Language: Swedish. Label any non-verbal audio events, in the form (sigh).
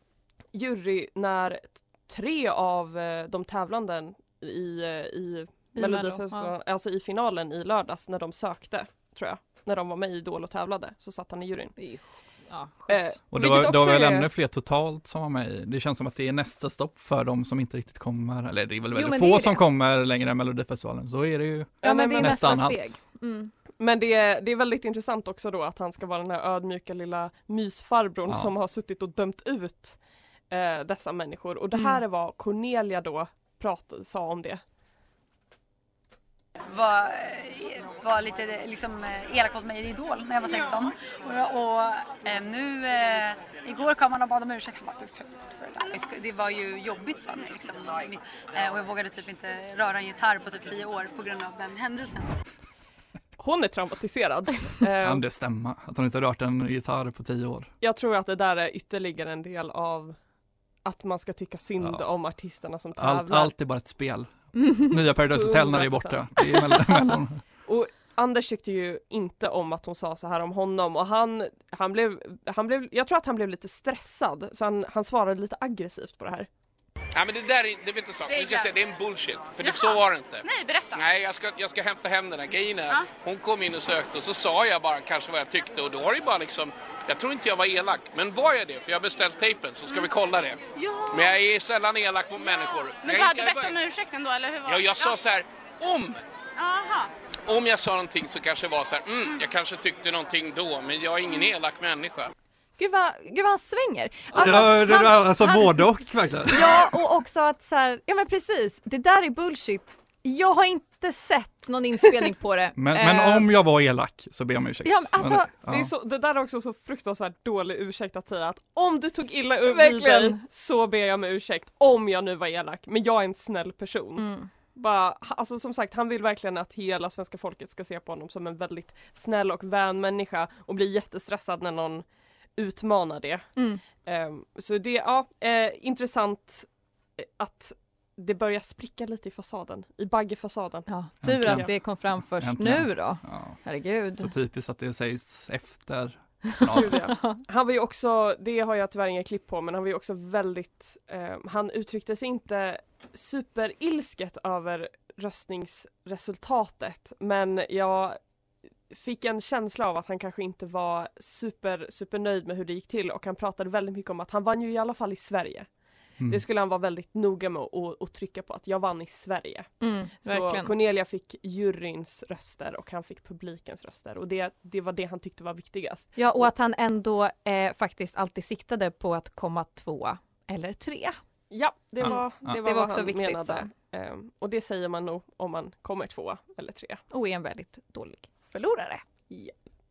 jury när t- tre av eh, de tävlande i, eh, i I Melodifestivalen, Mello, alltså i finalen i lördags när de sökte tror jag. När de var med i Idol och tävlade så satt han i juryn. Det är ju- Ja, Eh, sjukt. Och det vilket var, det var också väl är- ännu fler totalt som var med i. Det känns som att det är nästa stopp för de som inte riktigt kommer, eller det är väl Jo, väldigt men det få är som det. kommer längre än Melodifestivalen. Så är det ju. Ja men det är nästa, nästan allt. steg. Mm. Men det, är- det är väldigt intressant också då att han ska vara den här ödmjuka lilla mysfarbrorn Ja. som har suttit och dömt ut eh, dessa människor. Och det här Mm. är vad Cornelia då pratade, sa om det. var, var lite eh, liksom, eh, elak mot mig i Idol när jag var 16. Och, jag- och eh, nu, eh, igår kom han och bad om ursäkt. Han bara, du förlåt för det där. Det sk- Det var ju jobbigt för mig. Liksom, mitt, eh, och jag vågade typ inte röra en gitarr på typ 10 år på grund av den händelsen. Hon är traumatiserad. Eh, Kan det stämma? Att han inte rört en gitarr på tio år? jag tror att det där är ytterligare en del av att man ska tycka synd Ja. om artisterna som tävlar. Allt, allt är bara ett spel. (laughs) Nya Paradise Hotel när det är borta. Det är mell- mellon. Och Anders tyckte ju inte om att hon sa så här om honom och han, han, blev, han blev, jag tror att han blev lite stressad så han, han svarade lite aggressivt på det här. Nej men det där är, det är inte sant. Det är Det, ska jag jävligt. säga, det är en bullshit. För det, Jaha. så var det inte. Nej, berätta. Nej, jag ska, jag ska hämta hem den här grejen här. Ja. Hon kom in och sökte och så sa jag bara kanske vad jag tyckte och då har det ju bara liksom... Jag tror inte jag var elak, men var jag det? För jag har beställt tejpen så ska vi kolla det. Mm. Ja. Men jag är sällan elak mot människor. Men du jag, hade jag, bett om ursäkt ändå, eller hur var Ja, det? jag sa så här, om Aha. om jag sa någonting så kanske det var så här, mm, jag kanske tyckte någonting då, men jag är ingen Mm. elak människa. Gud, vad, gud vad han svänger. Ja, det- han- alltså han- både och verkligen. Ja och också att så här, ja men precis, det där är bullshit. Jag har inte sett någon inspelning på det. (laughs) Men, Eh, men om jag var elak så ber jag om ursäkt. Ja, men alltså, ja. Det, är så, det där är också så fruktansvärt dålig ursäkt att säga att om du tog illa ur vid Verkligen. dig så ber jag om ursäkt om jag nu var elak men jag är en snäll person. mm. Bara, ha- alltså som sagt han vill verkligen att hela svenska folket ska se på honom som en väldigt snäll och vän människa och bli jättestressad när någon utmanar det. Mm. Ehm, så det är ja, eh, intressant eh, att det börjar spricka lite i fasaden, i baggefasaden. Ja, tur att det kom fram först Äntligen. nu då. Ja. Herregud. Så typiskt att det sägs efter. Julia. Han var ju också, det har jag tyvärr inga klipp på, men han var ju också väldigt, eh, han uttryckte sig inte superilsket över röstningsresultatet, men jag fick en känsla av att han kanske inte var super, supernöjd med hur det gick till och han pratade väldigt mycket om att han vann ju i alla fall i Sverige. (laughs) Mm. Det skulle han vara väldigt noga med att att trycka på, att jag vann i Sverige. (laughs) Mm, Så verkligen. Cornelia fick juryns röster och han fick publikens röster och det, det var det han tyckte var viktigast. Ja och att han ändå eh, faktiskt alltid siktade på att komma tvåa eller trea. Ja, det Ja, var, ja. Det var, vad också han viktigt, menade. Ehm, och det säger man nog om man kommer tvåa eller trea. Och är en väldigt dålig förlorare. Ja.